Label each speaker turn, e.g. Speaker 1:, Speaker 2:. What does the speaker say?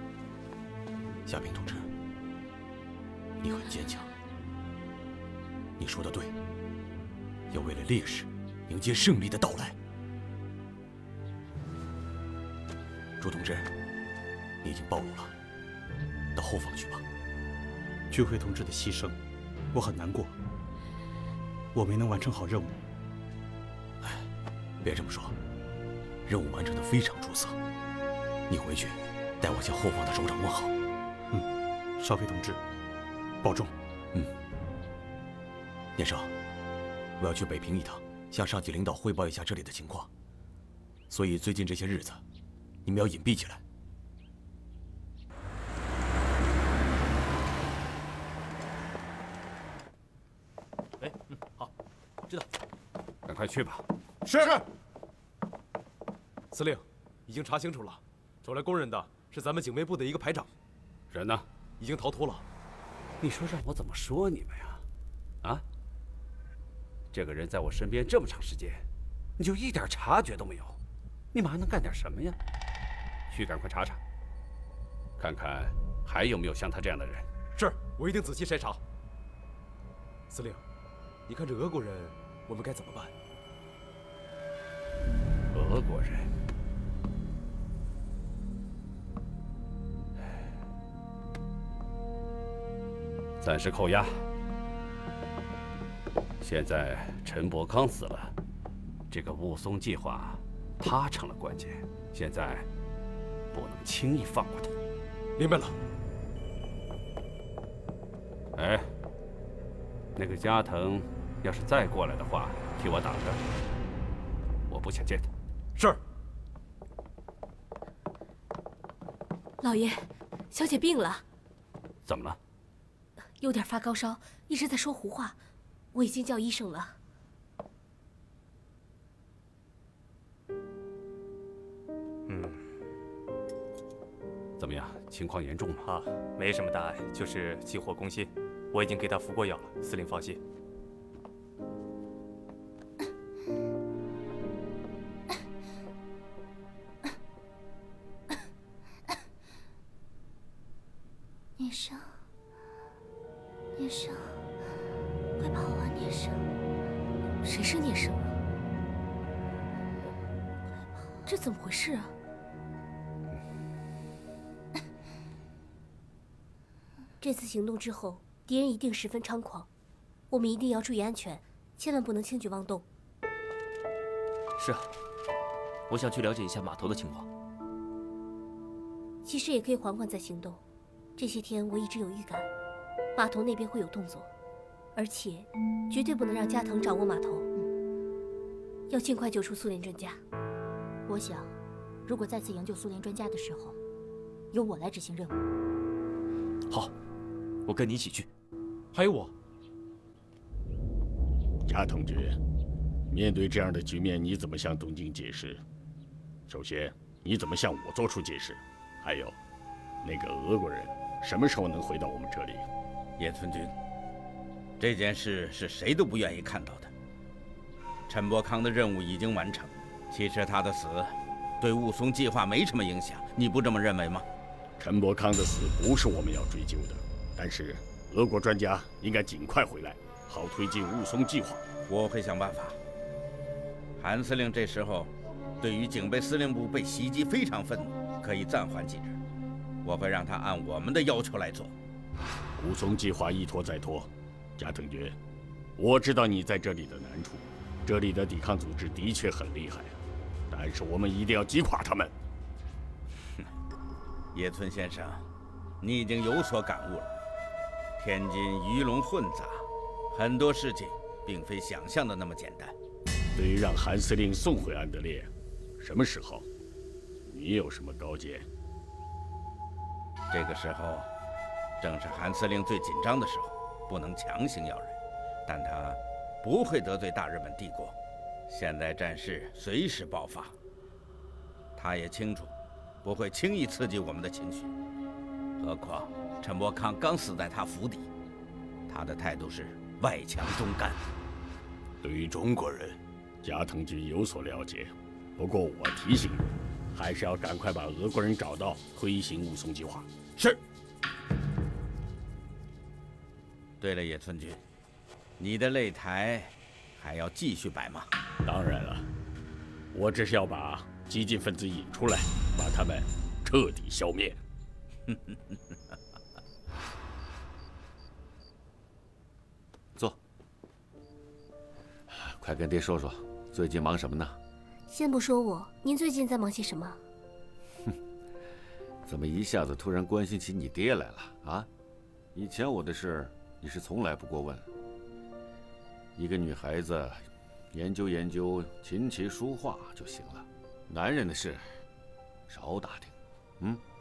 Speaker 1: 夏平同志，你很坚强，你说的对，要为了烈士迎接胜利的到来。朱同志，你已经暴露了，到后方去吧。
Speaker 2: 俊辉同志的牺牲，我很难过，我没能完成好任务。
Speaker 1: 哎，别这么说，任务完成的非常出色。你回去代我向后方的首长问好。
Speaker 2: 嗯，少飞同志，保重。
Speaker 1: 嗯，年少，我要去北平一趟，向上级领导汇报一下这里的情况。所以最近这些日子，你们要隐蔽起来。
Speaker 3: 哎，嗯，好，知道。
Speaker 4: 赶快去吧。
Speaker 5: 是。
Speaker 3: 司令，已经查清楚了，走来供认的是咱们警卫部的一个排长。
Speaker 4: 人呢？
Speaker 3: 已经逃脱了。
Speaker 4: 你说让我怎么说你们呀？啊？这个人在我身边这么长时间，你就一点察觉都没有？你们还能干点什么呀？去，赶快查查，看看还有没有像他这样的人。
Speaker 3: 是，我一定仔细筛查。司令，你看这俄国人，我们该怎么办？
Speaker 4: 俄国人，暂时扣押。现在陈伯康死了，这个雾凇计划，他成了关键。现在不能轻易放过他。
Speaker 3: 明白了。
Speaker 4: 哎，那个加藤，要是再过来的话，替我挡着。我不想见他。
Speaker 3: 是。
Speaker 6: 老爷，小姐病了。
Speaker 4: 怎么了？
Speaker 7: 有点发高烧，一直在说胡话。我已经叫医生了。
Speaker 4: 嗯，怎么样？情况严重吗？
Speaker 8: 啊，没什么大碍，就是急火攻心。我已经给他服过药了，司令放心。
Speaker 7: 这怎么回事啊？这次行动之后，敌人一定十分猖狂，我们一定要注意安全，千万不能轻举妄动。
Speaker 9: 是啊，我想去了解一下码头的情况。
Speaker 7: 其实也可以缓缓再行动。这些天我一直有预感，码头那边会有动作，而且绝对不能让加藤掌握码头。要尽快救出苏联专家。
Speaker 6: 我想，如果再次营救苏联专家的时候，由我来执行任务。
Speaker 9: 好，我跟你一起去。
Speaker 3: 还有我。
Speaker 10: 加同志，面对这样的局面，你怎么向东京解释？首先，你怎么向我做出解释？还有，那个俄国人什么时候能回到我们这里？
Speaker 11: 野村君，这件事是谁都不愿意看到的。陈伯康的任务已经完成，其实他的死对雾凇计划没什么影响，你不这么认为吗？
Speaker 10: 陈伯康的死不是我们要追究的，但是俄国专家应该尽快回来，好推进雾凇计划。
Speaker 11: 我会想办法。韩司令这时候对于警备司令部被袭击非常愤怒，可以暂缓几日。我会让他按我们的要求来做。
Speaker 10: 雾凇计划一拖再拖，加藤君，我知道你在这里的难处，这里的抵抗组织的确很厉害，但是我们一定要击垮他们。
Speaker 11: 野村先生，你已经有所感悟了。天津鱼龙混杂，很多事情并非想象的那么简单。
Speaker 10: 对于让韩司令送回安德烈，什么时候？你有什么高见？
Speaker 11: 这个时候，正是韩司令最紧张的时候，不能强行要人。但他不会得罪大日本帝国。现在战事随时爆发，他也清楚。不会轻易刺激我们的情绪，何况陈伯康刚死在他府邸，他的态度是外强中干。
Speaker 10: 对于中国人，加藤君有所了解，不过我提醒你，还是要赶快把俄国人找到，推行雾凇计划。
Speaker 11: 是。对了，野村君，你的擂台还要继续摆吗？
Speaker 10: 当然了，我只是要把。激进分子引出来，把他们彻底消灭。
Speaker 12: 坐，快跟爹说说，最近忙什么呢？
Speaker 7: 先不说我，您最近在忙些什么？
Speaker 12: 哼，怎么一下子突然关心起你爹来了啊？以前我的事，你是从来不过问。一个女孩子，研究研究琴棋书画就行了。男人的事，少打听。嗯，